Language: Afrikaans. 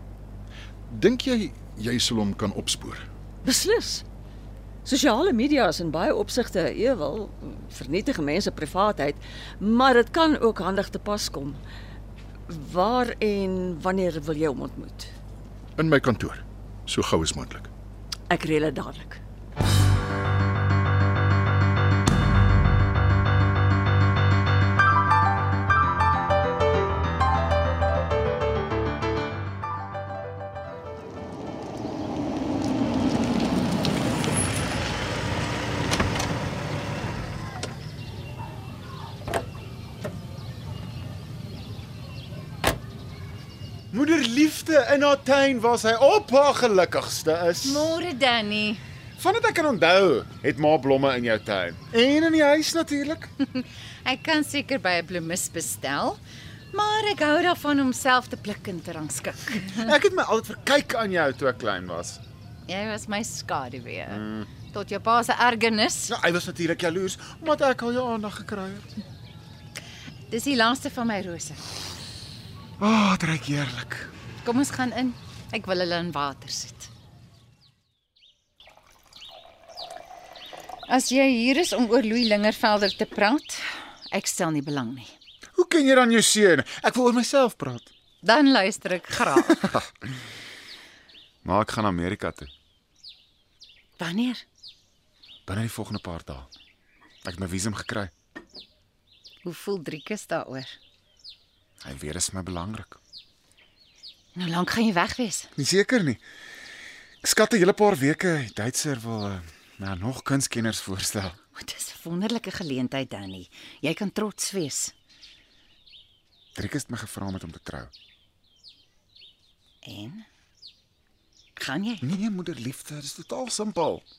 Dink jy jy sal hom kan opspoor? Beslis. Sosiale media is in baie opsigte 'n ewel, vernietig mense privaatheid, maar dit kan ook handig te pas kom. Waar en wanneer wil jy hom ontmoet? In my kantoor, so gou as moontlik. Ek reël dit dadelik. Moederliefde in haar tuin waar sy op haar gelukkigste is. Môre Danny. Vandat ek kan onthou, het ma blomme in jou tuin. En in die huis natuurlik. Ek kan seker by 'n bloemis bestel, maar ek hou daarvan om self te pluk en te rangskik. Ek het my altyd verkyk aan jou toe ek klein was. Jy was my skaduwee. Mm. Tot jou pa se ergernis. Nou, hy was natuurlik jaloers omdat ek al jou aandag gekry het. Dis die laaste van my rose. Ah, oh, dit reuk heerlik. Kom ons gaan in. Ek wil hulle in water sit. As jy hier is om oor Louis Lingervelder te praat, ek stel nie belang nie. Hoe ken jy dan jou seun? Ek wil oor myself praat. Dan luister ek graag. Maar ek gaan Amerika toe Wanneer? binne die volgende paar dae. Ek het my visum gekry. Hoe voel Driekus daaroor? Hy weet dit is my belangrik. En hoe Nou lank gaan jy weg wees? Nie seker nie. Ek skat 'n hele paar weke. Die Duitser wil eh, nou nog kunstkenners voorstel. Dit is 'n wonderlike geleentheid, Danny. Jy kan trots wees. Driek het my gevra om met hom te trou. En gaan jy? Nee, moederliefde, dit is totaal simpel.